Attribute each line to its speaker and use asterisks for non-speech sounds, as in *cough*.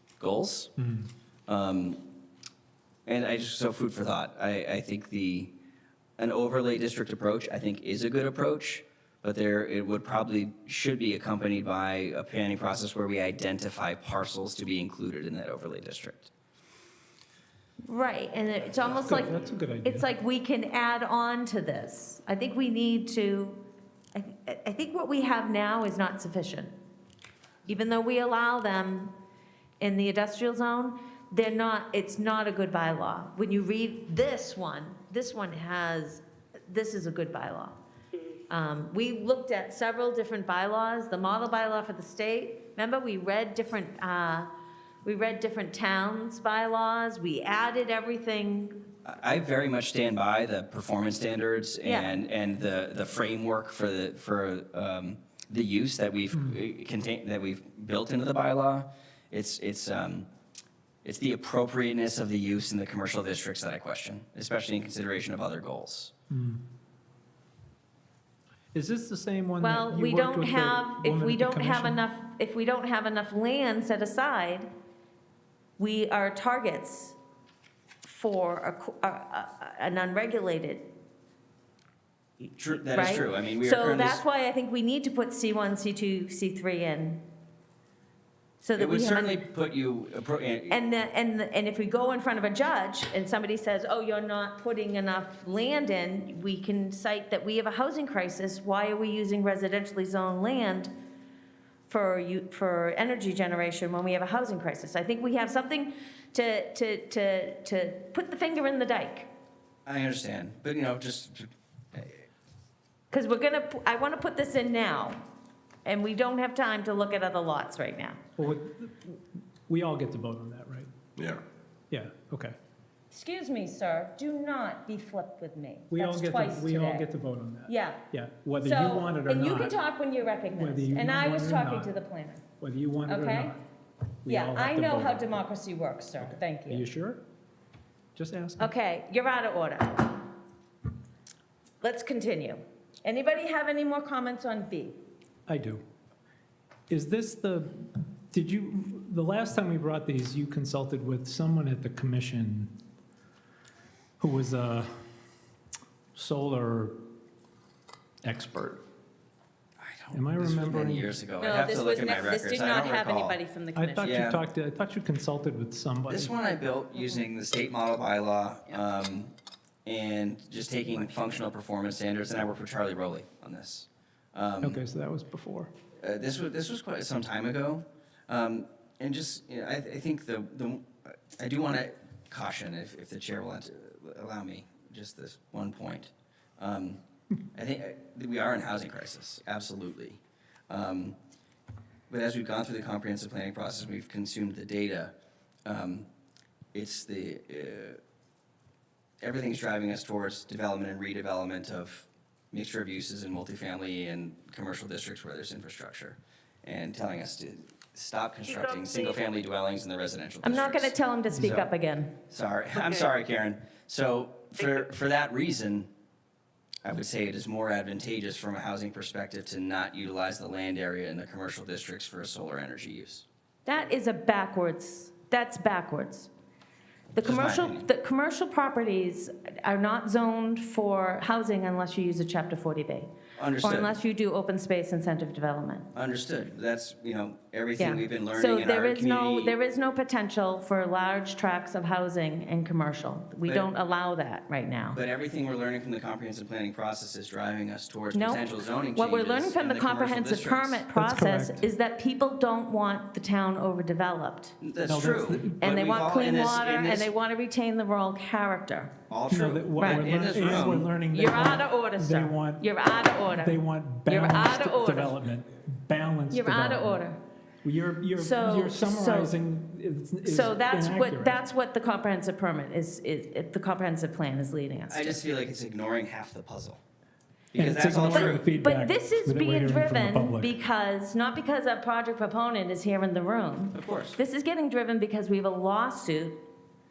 Speaker 1: goals. Um, and I just, so food for thought. I, I think the, an overlay district approach, I think, is a good approach, but there, it would probably, should be accompanied by a planning process where we identify parcels to be included in that overlay district.
Speaker 2: Right, and it's almost
Speaker 3: Good,
Speaker 2: like,
Speaker 3: that's a good idea.
Speaker 2: it's like we can add on to this. I think we need to, I, I think what we have now is not sufficient. Even though we allow them in the industrial zone, they're not, it's not a good bylaw. When you read this one, this one has, this is a good bylaw. Um, We looked at several different bylaws, the model bylaw for the state. Remember, we read different, uh, we read different towns' bylaws, we added everything.
Speaker 1: I- I very much stand by the performance standards
Speaker 2: Yeah.
Speaker 1: and, and the, the framework for the, for um, the use that we've
Speaker 2: Hmm.
Speaker 1: uh, contain, that we've built into the bylaw. It's, it's, um, it's the appropriateness of the use in the commercial districts that I question, especially in consideration of other goals.
Speaker 3: Is this the same one
Speaker 2: Well,
Speaker 3: that you
Speaker 2: we
Speaker 3: worked
Speaker 2: don't
Speaker 3: with
Speaker 2: have,
Speaker 3: the
Speaker 2: if
Speaker 3: woman
Speaker 2: we
Speaker 3: at the
Speaker 2: don't have
Speaker 3: commission?
Speaker 2: enough, if we don't have enough land set aside, we are targets for a co- a- a- an unregulated
Speaker 1: True, that is
Speaker 2: right?
Speaker 1: true. I mean, we are
Speaker 2: So
Speaker 1: currently.
Speaker 2: that's why I think we need to put C1, C2, C3 in, so that
Speaker 1: It would
Speaker 2: we
Speaker 1: certainly
Speaker 2: have,
Speaker 1: put you, appro- eh,
Speaker 2: and, the- and, the- and if we go in front of a judge and somebody says, oh, you're not putting enough land in, we can cite that we have a housing crisis, why are we using residentially zoned land for you, for energy generation when we have a housing crisis? I think we have something to, to, to, to put the finger in the dike.
Speaker 1: I understand, but you know, just,
Speaker 2: Because we're gonna, p- I want to put this in now, and we don't have time to look at other lots right now.
Speaker 3: Well, we- We all get to vote on that, right?
Speaker 4: Yeah.
Speaker 3: Yeah, okay.
Speaker 2: Excuse me, sir, do not be flipped with me.
Speaker 3: We all
Speaker 2: That's
Speaker 3: get,
Speaker 2: twice
Speaker 3: to we all
Speaker 2: today.
Speaker 3: get to vote on that.
Speaker 2: Yeah.
Speaker 3: Yeah, whether you
Speaker 2: So-
Speaker 3: want it or
Speaker 2: And you can
Speaker 3: not,
Speaker 2: talk when you're recognized,
Speaker 3: Whether you
Speaker 2: and I
Speaker 3: want
Speaker 2: was
Speaker 3: it or
Speaker 2: talking
Speaker 3: not.
Speaker 2: to the planner.
Speaker 3: whether you want it or
Speaker 2: Okay.
Speaker 3: not. we
Speaker 2: Yeah,
Speaker 3: all have
Speaker 2: I
Speaker 3: to
Speaker 2: know
Speaker 3: vote
Speaker 2: how
Speaker 3: on it.
Speaker 2: democracy works, sir, thank
Speaker 3: Are you
Speaker 2: you.
Speaker 3: sure? Just ask.
Speaker 2: Okay, you're out of order. Let's continue. Anybody have any more comments on B?
Speaker 3: I do. Is this the, did you, the last time we brought these, you consulted with someone at the commission who was a solar expert?
Speaker 1: I don't.
Speaker 3: Am I
Speaker 1: this was many
Speaker 3: remembering-
Speaker 1: Years ago. I'd
Speaker 2: No,
Speaker 1: have
Speaker 2: this
Speaker 1: to look
Speaker 2: was
Speaker 1: at my
Speaker 2: not,
Speaker 1: records.
Speaker 2: this did
Speaker 1: I
Speaker 2: not
Speaker 1: don't
Speaker 2: have
Speaker 1: recall.
Speaker 2: anybody from the
Speaker 3: I thought
Speaker 2: commission.
Speaker 3: you
Speaker 1: Yeah.
Speaker 3: talked, to- I thought you consulted with somebody.
Speaker 1: This one I built using the state model bylaw, um, and just taking functional performance standards, and I worked with Charlie Rowley on this. Um,
Speaker 3: Okay, so that was before.
Speaker 1: uh, this was, this was quite some time ago. Um, and just, you know, I, I think the, the, I do want to caution, if, if the chair will ent- allow me, just this one point. Um, I think uh, we are in housing crisis, absolutely. Um, but as we've gone through the comprehensive planning process, we've consumed the data. Um, it's the, uh, everything's driving us towards development and redevelopment of mixture of uses in multifamily and commercial districts where there's infrastructure, and telling us to stop constructing single-family dwellings in the residential
Speaker 2: I'm
Speaker 1: districts.
Speaker 2: not gonna tell him to speak
Speaker 1: So-
Speaker 2: up again.
Speaker 1: Sorry, *laughs* I'm sorry, Karen. So for, for that reason, I would say it is more advantageous from a housing perspective to not utilize the land area in the commercial districts for a solar energy use.
Speaker 2: That is a backwards, that's backwards. The
Speaker 1: Just my
Speaker 2: commercial,
Speaker 1: opinion.
Speaker 2: the commercial properties are not zoned for housing unless you use a chapter 40B. Or
Speaker 1: Understood.
Speaker 2: unless you do open space incentive development.
Speaker 1: Understood. That's, you know,
Speaker 2: Yeah.
Speaker 1: everything we've been
Speaker 2: So
Speaker 1: learning in
Speaker 2: there
Speaker 1: our
Speaker 2: is no,
Speaker 1: community.
Speaker 2: there is no potential for large tracts of housing and commercial. We
Speaker 1: But-
Speaker 2: don't allow that right now.
Speaker 1: But everything we're learning from the comprehensive planning process is driving us towards
Speaker 2: No.
Speaker 1: potential zoning changes.
Speaker 2: What we're learning from
Speaker 1: in
Speaker 2: the
Speaker 1: commercial
Speaker 2: comprehensive
Speaker 1: districts.
Speaker 2: permit
Speaker 3: That's
Speaker 2: process
Speaker 3: correct.
Speaker 2: is that people don't want the town overdeveloped.
Speaker 3: No,
Speaker 1: That's
Speaker 3: that's
Speaker 1: true.
Speaker 3: the-
Speaker 1: But
Speaker 2: And they
Speaker 1: we've
Speaker 2: want
Speaker 1: all-
Speaker 2: clean
Speaker 1: in this-
Speaker 2: water,
Speaker 1: in
Speaker 2: and
Speaker 1: this-
Speaker 2: they want to retain the rural character.
Speaker 1: All
Speaker 3: No,
Speaker 1: true.
Speaker 3: that what
Speaker 2: Right.
Speaker 3: we're
Speaker 1: In this
Speaker 3: learning- is we're
Speaker 1: room-
Speaker 3: learning they
Speaker 2: You're out
Speaker 3: want-
Speaker 2: of order,
Speaker 3: They
Speaker 2: sir.
Speaker 3: want,
Speaker 2: You're out of order.
Speaker 3: they want
Speaker 2: You're out
Speaker 3: balanced
Speaker 2: of order.
Speaker 3: development, balanced
Speaker 2: You're out of
Speaker 3: development.
Speaker 2: order.
Speaker 3: You're, you're,
Speaker 2: So-
Speaker 3: you're
Speaker 2: so-
Speaker 3: summarizing is is
Speaker 2: So that's what,
Speaker 3: inaccurate.
Speaker 2: that's what the comprehensive permit is, is, it- the comprehensive plan is leading us
Speaker 1: I
Speaker 2: to.
Speaker 1: just feel like it's ignoring half the puzzle.
Speaker 3: And
Speaker 1: Because
Speaker 3: it's
Speaker 1: that's all
Speaker 3: ignoring
Speaker 1: true.
Speaker 3: the feedback
Speaker 2: But this is
Speaker 3: that we're
Speaker 2: being
Speaker 3: hearing from the
Speaker 2: driven
Speaker 3: public.
Speaker 2: because, not because our project proponent is here in the room.
Speaker 1: Of course.
Speaker 2: This is getting driven because we have a lawsuit